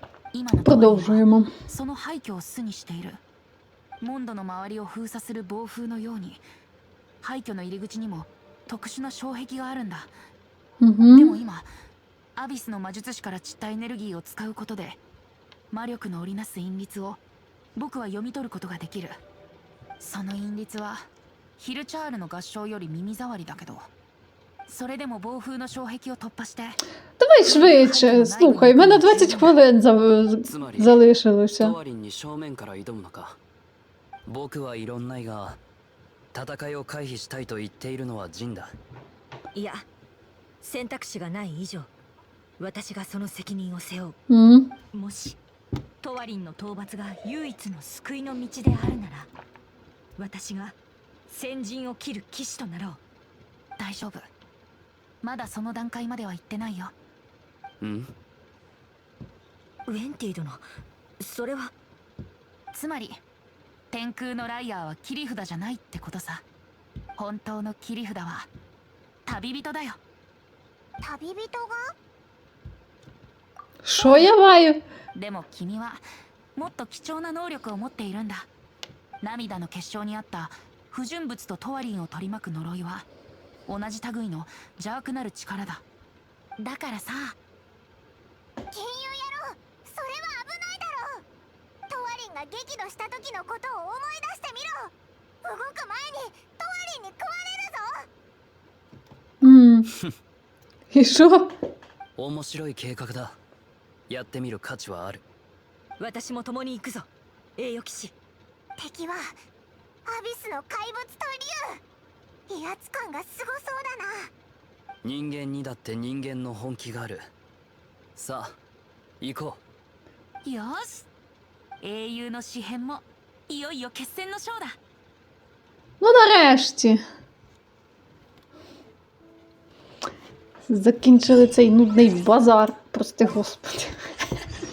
Продовжуємо. モンドの周りを封鎖する暴風のように廃墟の入り口にも特殊な障壁があるんだ、でも今アビスの魔術師から散ったエネルギーを使うことで魔力の織りなす隠律を僕は読み取ることができるその隠律はヒルチャールの合唱より耳障りだけどそれでも暴風の障壁を突破して Давай швидше, слухай, мене 20 хвилин за... залишилося. 僕はいろんないが戦いを回避したいと言っているのはジンだいや選択肢がない以上私がその責任を背負う、うん、もしトワリンの討伐が唯一の救いの道であるなら私が先陣を切る騎士となろう。大丈夫。まだその段階までは行ってないよ。うん？ウェンティ殿それは？つまり天空のライアーは切り札じゃないってことさ。本当の切り札は旅人だよ。旅人が？そうやばいでも君はもっと貴重な能力を持っているんだ。涙の結晶にあった不純物とトワリンを取り巻く呪いは同じ類の邪悪なる力だ。だからさ金融野郎それは危ないだろう。トワリンが激怒した時のことを思い出してみろ。動く前にトワリンに食われるぞ。うん。一緒面白い計画だ。やってみる価値はある。私も共に行くぞ。栄誉騎士。敵はアビスの怪物と竜。威圧感がすごそうだな。人間にだって人間の本気がある。さあ行こう。よし。英雄の詩編もいよいよ決戦の章だ。Закінчили цей нудний базар, прости господи.